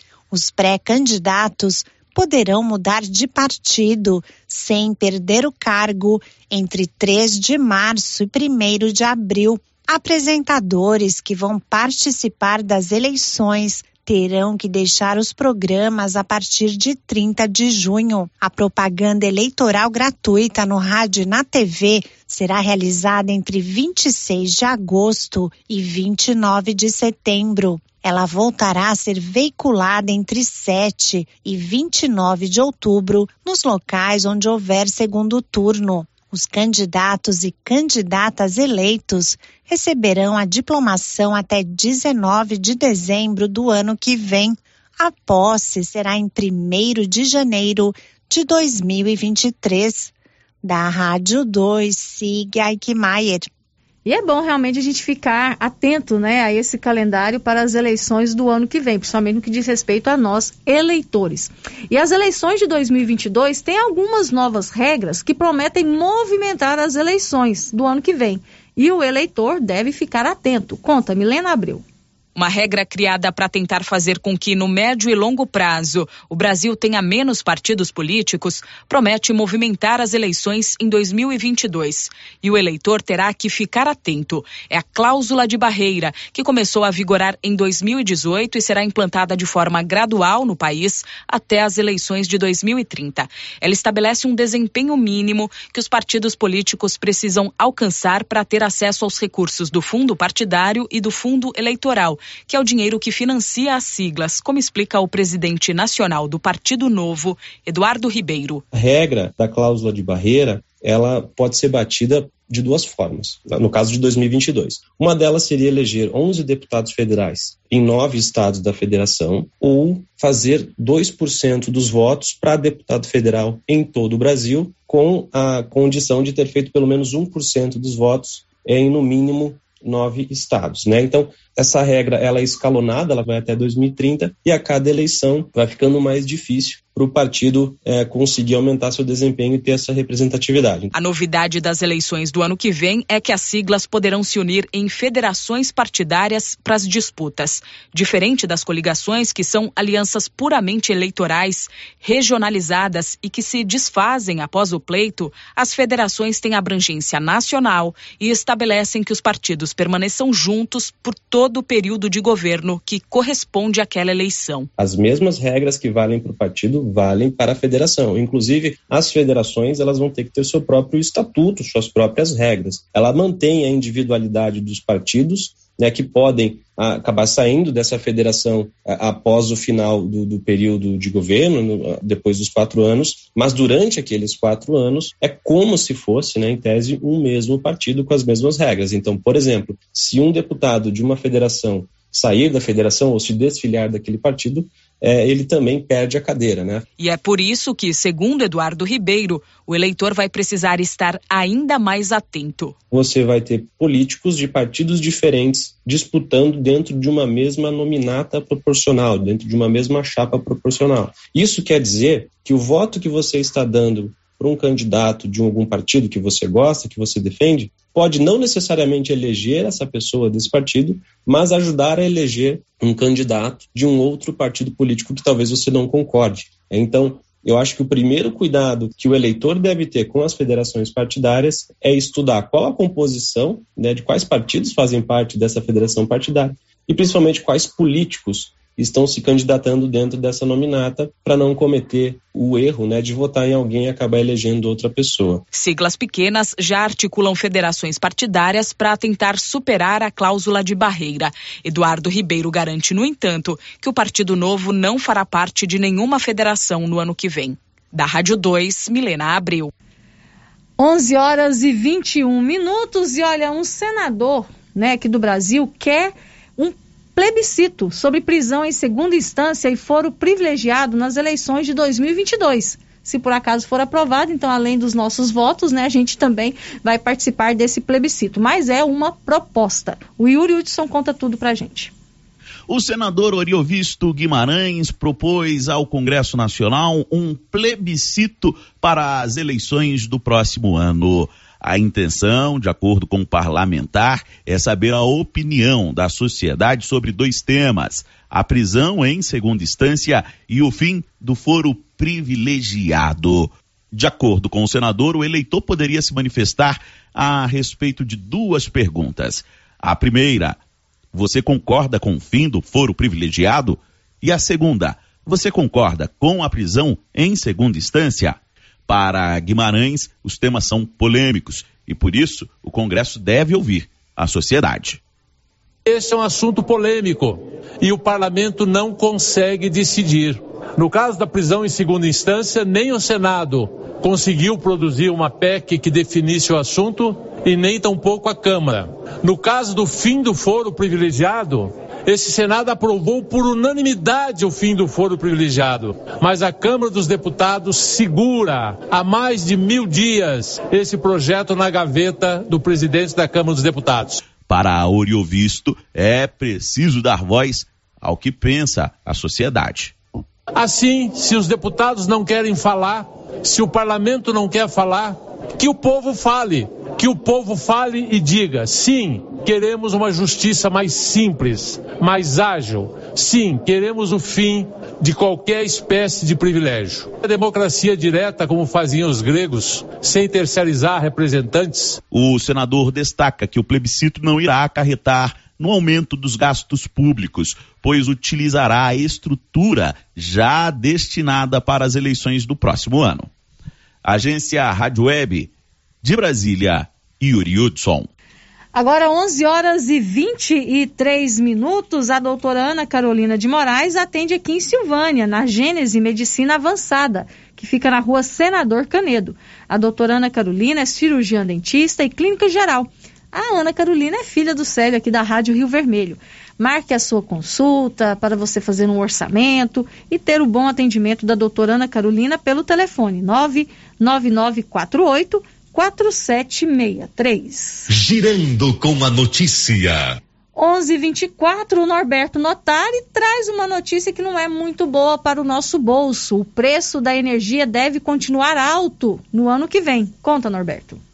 Os pré-candidatos poderão mudar de partido sem perder o cargo entre 3 de março e 1 de abril. Apresentadores que vão participar das eleições terão que deixar os programas a partir de 30 de junho. A propaganda eleitoral gratuita no rádio e na TV será realizada entre 26 de agosto e 29 de setembro. Ela voltará a ser veiculada entre 7 e 29 de outubro nos locais onde houver segundo turno. Os candidatos e candidatas eleitos receberão a diplomação até 19 de dezembro do ano que vem. A posse será em 1 de janeiro de 2023. Da Rádio 2, siga Ike Maier. E é bom realmente a gente ficar atento né, a esse calendário para as eleições do ano que vem, principalmente no que diz respeito a nós, eleitores. E as eleições de 2022 têm algumas novas regras que prometem movimentar as eleições do ano que vem. E o eleitor deve ficar atento. Conta, Milena Abreu. Uma regra criada para tentar fazer com que, no médio e longo prazo, o Brasil tenha menos partidos políticos, promete movimentar as eleições em 2022. E o eleitor terá que ficar atento. É a cláusula de barreira, que começou a vigorar em 2018 e será implantada de forma gradual no país até as eleições de 2030. Ela estabelece um desempenho mínimo que os partidos políticos precisam alcançar para ter acesso aos recursos do fundo partidário e do fundo eleitoral que é o dinheiro que financia as siglas, como explica o presidente nacional do Partido Novo, Eduardo Ribeiro. A regra da cláusula de barreira ela pode ser batida de duas formas, no caso de 2022. Uma delas seria eleger 11 deputados federais em nove estados da federação ou fazer 2% dos votos para deputado federal em todo o Brasil, com a condição de ter feito pelo menos 1% dos votos em, no mínimo, nove estados, né? Então, essa regra ela é escalonada, ela vai até 2030 e a cada eleição vai ficando mais difícil para o partido é, conseguir aumentar seu desempenho e ter essa representatividade. A novidade das eleições do ano que vem é que as siglas poderão se unir em federações partidárias para as disputas. Diferente das coligações, que são alianças puramente eleitorais, regionalizadas e que se desfazem após o pleito, as federações têm abrangência nacional e estabelecem que os partidos permaneçam juntos por todo o período de governo que corresponde àquela eleição. As mesmas regras que valem para o partido valem para a federação. Inclusive, as federações elas vão ter que ter seu próprio estatuto, suas próprias regras. Ela mantém a individualidade dos partidos, né, que podem ah, acabar saindo dessa federação ah, após o final do, do período de governo, no, depois dos quatro anos, mas durante aqueles quatro anos é como se fosse, né, em tese, um mesmo partido com as mesmas regras. Então, por exemplo, se um deputado de uma federação sair da federação ou se desfiliar daquele partido, é, ele também perde a cadeira, né? E é por isso que, segundo Eduardo Ribeiro, o eleitor vai precisar estar ainda mais atento. Você vai ter políticos de partidos diferentes disputando dentro de uma mesma nominata proporcional, dentro de uma mesma chapa proporcional. Isso quer dizer que o voto que você está dando para um candidato de algum partido que você gosta, que você defende, pode não necessariamente eleger essa pessoa desse partido, mas ajudar a eleger um candidato de um outro partido político que talvez você não concorde. Então, eu acho que o primeiro cuidado que o eleitor deve ter com as federações partidárias é estudar qual a composição, né, de quais partidos fazem parte dessa federação partidária e principalmente quais políticos estão se candidatando dentro dessa nominata para não cometer o erro né, de votar em alguém e acabar elegendo outra pessoa. Siglas pequenas já articulam federações partidárias para tentar superar a cláusula de barreira. Eduardo Ribeiro garante, no entanto, que o Partido Novo não fará parte de nenhuma federação no ano que vem. Da Rádio 2, Milena Abreu. 11 horas e 21 minutos e olha, um senador, né, aqui do Brasil quer plebiscito sobre prisão em segunda instância e foro privilegiado nas eleições de 2022. Se por acaso for aprovado, então além dos nossos votos, né, a gente também vai participar desse plebiscito. Mas é uma proposta. O Yuri Hudson conta tudo pra gente. O senador Oriovisto Guimarães propôs ao Congresso Nacional um plebiscito para as eleições do próximo ano. A intenção, de acordo com o parlamentar, é saber a opinião da sociedade sobre dois temas: a prisão em segunda instância e o fim do foro privilegiado. De acordo com o senador, o eleitor poderia se manifestar a respeito de duas perguntas. A primeira, você concorda com o fim do foro privilegiado? E a segunda, você concorda com a prisão em segunda instância? Para Guimarães, os temas são polêmicos e, por isso, o Congresso deve ouvir a sociedade. Esse é um assunto polêmico e o parlamento não consegue decidir. No caso da prisão em segunda instância, nem o Senado conseguiu produzir uma PEC que definisse o assunto e nem tampouco a Câmara. No caso do fim do foro privilegiado, esse Senado aprovou por unanimidade o fim do foro privilegiado, mas a Câmara dos Deputados segura há mais de mil dias esse projeto na gaveta do presidente da Câmara dos Deputados. Para Oriovisto, é preciso dar voz ao que pensa a sociedade. Assim, se os deputados não querem falar, se o parlamento não quer falar, que o povo fale que o povo fale e diga: sim, queremos uma justiça mais simples, mais ágil. Sim, queremos o fim de qualquer espécie de privilégio. A democracia direta, como faziam os gregos, sem terceirizar representantes. O senador destaca que o plebiscito não irá acarretar no aumento dos gastos públicos, pois utilizará a estrutura já destinada para as eleições do próximo ano. Agência Rádio Web de Brasília, Yuri Hudson. Agora, 11 horas e 23 minutos, a doutora Ana Carolina de Moraes atende aqui em Silvânia, na Gênese Medicina Avançada, que fica na rua Senador Canedo. A doutora Ana Carolina é cirurgiã dentista e clínica geral. A Ana Carolina é filha do Célio aqui da Rádio Rio Vermelho. Marque a sua consulta para você fazer um orçamento e ter o bom atendimento da doutora Ana Carolina pelo telefone 99948 4763. Girando com a notícia. 11:24 o Norberto Notari traz uma notícia que não é muito boa para o nosso bolso. O preço da energia deve continuar alto no ano que vem. Conta, Norberto.